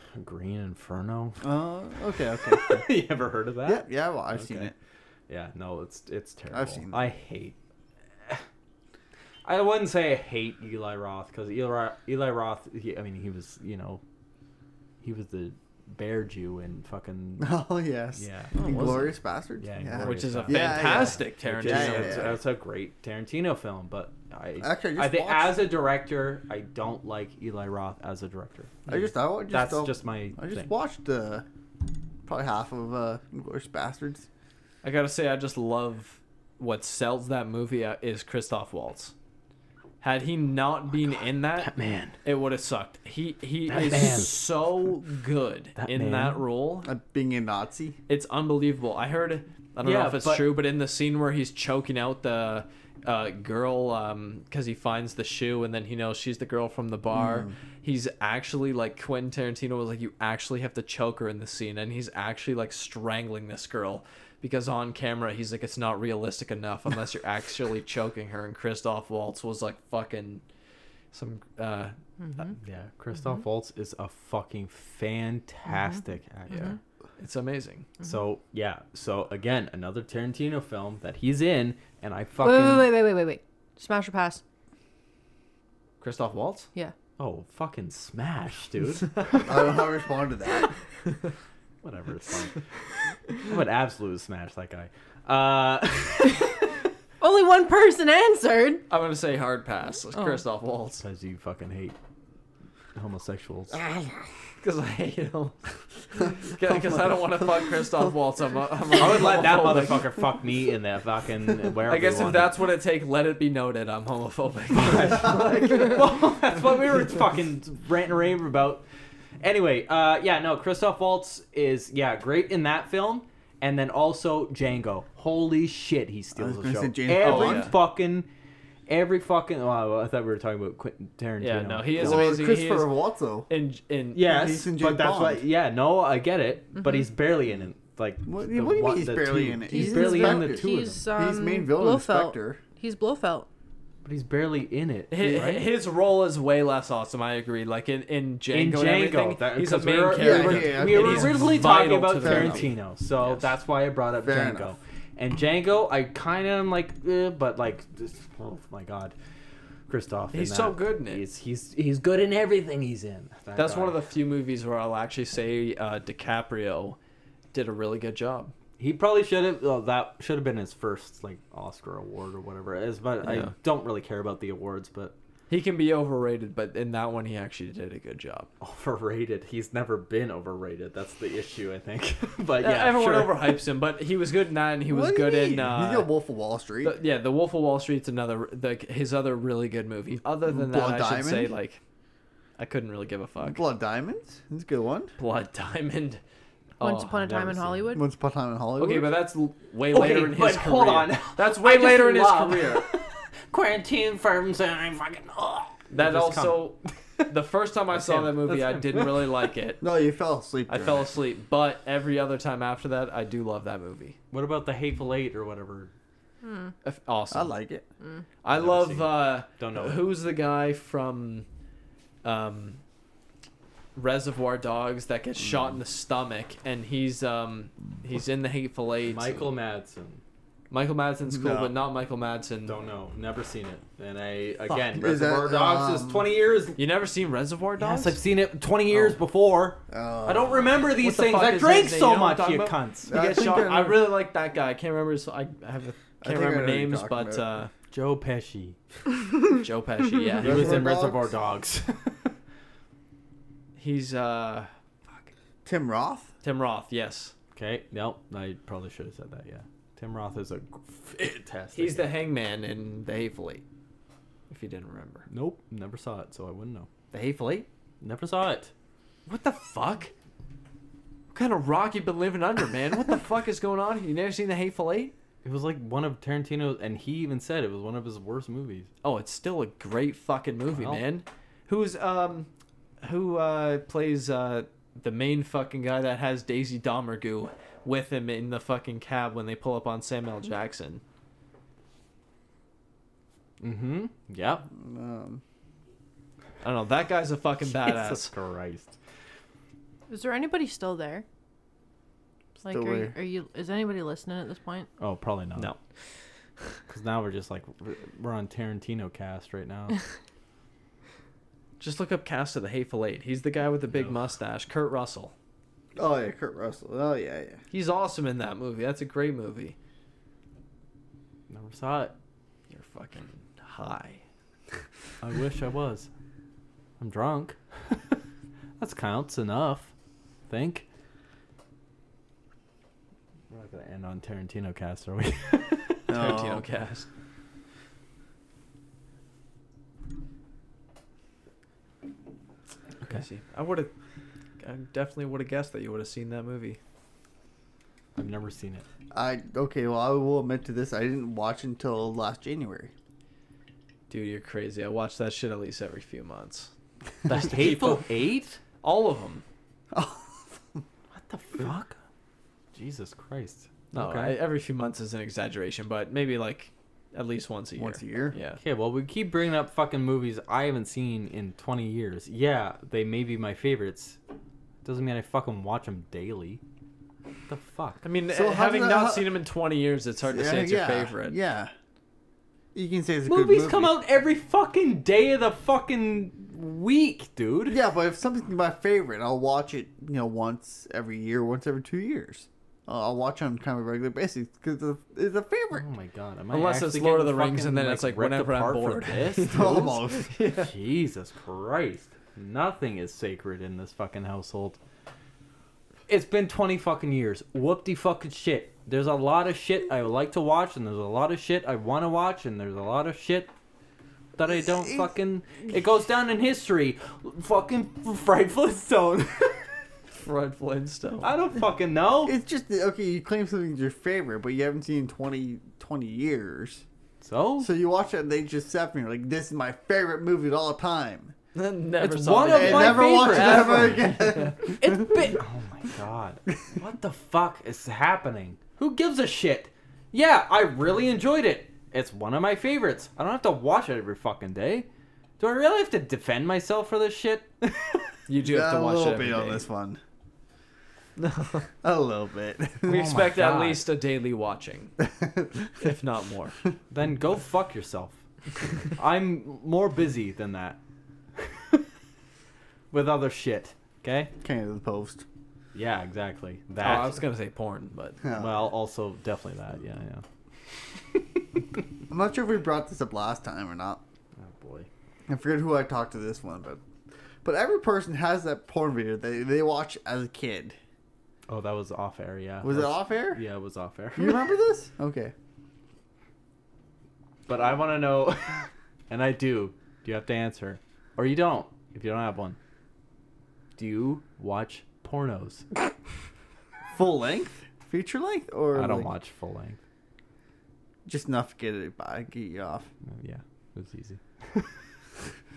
Green Inferno. Uh, okay. Okay. you ever heard of that? yeah. Yeah. Well, I've seen Okay. it. Yeah, no, it's it's terrible. seen that. I hate. I wouldn't say I hate Eli Roth because Eli Eli Roth. He, I mean, he was you know, he was the bear Jew and fucking Oh yes. yeah. Inglorious Bastards. Yeah, Yeah. Inglourious Which is a Yeah, yeah. fantastic Tarantino. Yeah, yeah, it's- yeah. That's a great Tarantino film, but I Actually, I just I think watched- as a director, I don't like Eli Roth as a director. I just I just that's don't, just my I just thing. watched uh, probably half of uh, Inglorious Bastards. I gotta say, I just love what sells that movie out is Christoph Waltz. Had he Oh not been in that, man. it would have sucked. He he That is man. so good That in man. that role. Uh, being a Nazi. It's unbelievable. I heard. I don't know Yeah, if it's but- true, but in the scene where he's choking out the uh, girl because he finds the shoe and then he knows she's the girl from the bar, he's actually like Quentin Tarantino was like, you actually have to choke her in the scene, and he's actually like strangling this girl because on camera he's like, it's not realistic enough unless you're actually choking her. And Christoph Waltz was like fucking some. Uh, Mm-hmm. Yeah, Christoph Waltz is a fucking fantastic Mm-hmm. actor. it's amazing. So yeah, so again, another Tarantino film that he's in, and I fucking Wait, wait, wait, wait, wait, wait, wait. Smash or pass? Christoph Waltz. Yeah. oh fucking smash, dude. I don't know how to respond to that. Whatever, it's fine. I'm an absolute smash that guy. Uh, Only one person answered. I'm gonna say hard pass. Christoph Waltz. because you fucking hate homosexuals. Because I hate him. Because I don't want to fuck Christoph Waltz. I'm, a, I'm a I would let that homophobic. motherfucker fuck me in that fucking. Wherever Oh I guess he if wanted. that's what it takes, let it be noted. I'm homophobic. well, that's what we were fucking ranting and raving about. Anyway, uh, yeah, no, Christoph Waltz is yeah great in that film, and then also Django. Holy shit, he steals I was the gonna show. say Oh, James every Bond. fucking, every fucking. Oh, I thought we were talking about Quentin Tarantino. Yeah, no, he is Well, amazing. He Christopher is Waltz though. in in Yes, He's in James but that's Bond. why. Yeah, no, I get it, Mhm. but he's barely in it. Like, What, what do the you mean one- he's the barely two. in it? He's, He's barely in the inspector. two of them. He's um, He's main villain Blofeld. inspector. He's Blofeld. But he's barely in it. His, right? his role is way less awesome. I agree. Like in in Django, in and Django, everything, that, he's a 'cause we main were- yeah, character. yeah, yeah, We okay. were It is originally talking vital about to the Tarantino, so Yes. that's why I brought up Fair Django. enough. And Django, I kind of am like, eh, but like, this, oh my god, Christoph. He's that. so good in it. He's he's he's good in everything he's in. That That's guy. one of the few movies where I'll actually say uh, DiCaprio did a really good job. He probably should have. Well, that should have been his first like Oscar award or whatever it is. But I Yeah. don't really care about the awards. But He can be overrated, but in that one, he actually did a good job. overrated. He's never been overrated. That's the issue, I think. but Yeah, yeah, everyone sure. overhypes him, but he was good in that, and he was What do you good in. mean? Uh, he's got Wolf of Wall Street. the- yeah, The Wolf of Wall Street's another like his other really good movie. Other than that, Blood I should say Diamond? like I couldn't really give a fuck. Blood Diamonds. That's a good one. Blood Diamond. Once Oh, upon a I've time never in seen it. Hollywood. Once upon a time in Hollywood. Okay, but that's l- way Okay, later in his but career. hold on. That's way I just later in his love- career. quarantine firms and I'm fucking. Ugh. That Just also, the first time I saw him. that movie, That's I him. didn't really like it. no, you fell asleep. I during fell it. asleep, but every other time after that, I do love that movie. What about the Hateful Eight or whatever? If- I Awesome. like it. I never love. seen it. Uh, Don't know. Who's the guy from, um, Reservoir Dogs that Hmm. gets shot in the stomach, and he's um he's in the Hateful Eight. Michael Madsen. Michael Madsen's cool, No. but not Michael Madsen. Don't know. Never seen it. And I again, Fuck. Is that, Reservoir Dogs um, is twenty years. You never seen Reservoir Dogs? Yes, I've seen it twenty years before. Oh. I don't remember these the things. fuck I is drank his name? so You know what much, I'm you talking cunts. I He gets think shot. I know- I really like that guy. I can't remember his. I I have a, I think I can't remember know who you're names, talking but about. uh, Joe Pesci. Joe Pesci. He Yeah, was in Reservoir Reservoir Dogs. he's uh Tim Roth. Tim Roth. Yes, okay. Nope. I probably should have said that. Yeah. Tim Roth is a g- fantastic. he's the hangman in The Hateful Eight. If you didn't remember, Nope. Never saw it, so I wouldn't know. The Hateful Eight. Never saw it. What the fuck? What kind of rock you been living under, man? What the fuck is going on? You never seen The Hateful Eight? It was like one of Tarantino's, and he even said it was one of his worst movies. Oh, it's still a great fucking movie, Well. man. Who's um, who uh plays uh the main fucking guy that has Daisy Domergue with him in the fucking cab when they pull up on Samuel Jackson? Mm-hmm. Yep. Um, I don't know. That guy's a fucking Jesus badass. Christ. Is there anybody still there? Like, Still are, there. You, are you? Is anybody listening at this point? Oh, probably not. No. Because now we're just like we're on Tarantino cast right now. Just look up cast of the Hateful Eight. He's the guy with the big No. mustache, Kurt Russell. oh yeah, Kurt Russell. Oh yeah, yeah. He's awesome in that movie. That's a great movie. Never saw it. You're fucking high. I wish I was. I'm drunk. That's counts enough. Think. We're not gonna end on Tarantino cast, are we? Tarantino No. cast. Okay. See, I would have. I definitely would have guessed that you would have seen that movie. I've never seen it. I okay. Well, I will admit to this. I didn't watch until last January. Dude, you're crazy. I watch that shit at least every few months. That's Hateful Eight. All of them. Oh. What the fuck? Jesus Christ. No, Okay. Oh, I- every few months is an exaggeration, but maybe like at least once a year. Once a year. Yeah. Okay, well, we keep bringing up fucking movies I haven't seen in 20 years. Yeah, they may be my favorites. Doesn't mean I fucking watch them daily. What the fuck? I mean, So eh, how having does that- not how- seen him in 20 years, it's hard to say it's yeah, your favorite. Yeah. You can say it's a Movies good movie. come out every fucking day of the fucking week, dude. Yeah, but if something's my favorite, I'll watch it. You know, once every year, once every two years. Uh, I'll watch on kind of a regular basis because it's, a- it's a Oh favorite. my god. Am I Unless it's actually Lord of the getting Rings, and fucking, then it's like ripped whenever I'm apart for bored. this, dude? Almost. Jesus Christ. Nothing is sacred in this fucking household. It's been 20 fucking years. Whoop de fucking shit. There's a lot of shit I would like to watch, and there's a lot of shit I want to watch, and there's a lot of shit that I don't fucking. It goes down in history. Fucking Frightful Stone. Fred Flintstone. I don't fucking know. It's just that, okay. You claim something's your favorite, but you haven't seen it in 20, 20 years. So So you watch it and they just seven. You're like, this is my favorite movie of all time. Never It's saw one it of And again. my never watch it favorite. ever again. it's been. Oh my god! What the fuck is happening? Who gives a shit? Yeah, I really enjoyed it. It's one of my favorites. I don't have to watch it every fucking day. Do I really have to defend myself for this shit? Oh You do have a to watch little it. every bit on day. this one. a little bit. We expect at God. least a daily watching, if not more. then go fuck yourself. I'm more busy than that. With other shit. Okay? Kind of the post. Yeah, exactly. Oh, That. I was gonna say porn, but Well, also definitely that. Yeah, yeah. I'm not sure if we brought this up last time or not. Oh boy. I forget who I talked to this one, but but every person has that porn video they they watch as a kid. Oh, that was off air. Yeah. Was it That's- off air? Yeah, it was off air. You remember this? Okay. But I want to know, and I do. Do you have to answer, or you don't? If you don't have one, do you watch pornos? Full length, feature length, or I don't like, watch full length. Just enough to get it by, get you off. Yeah, it was easy.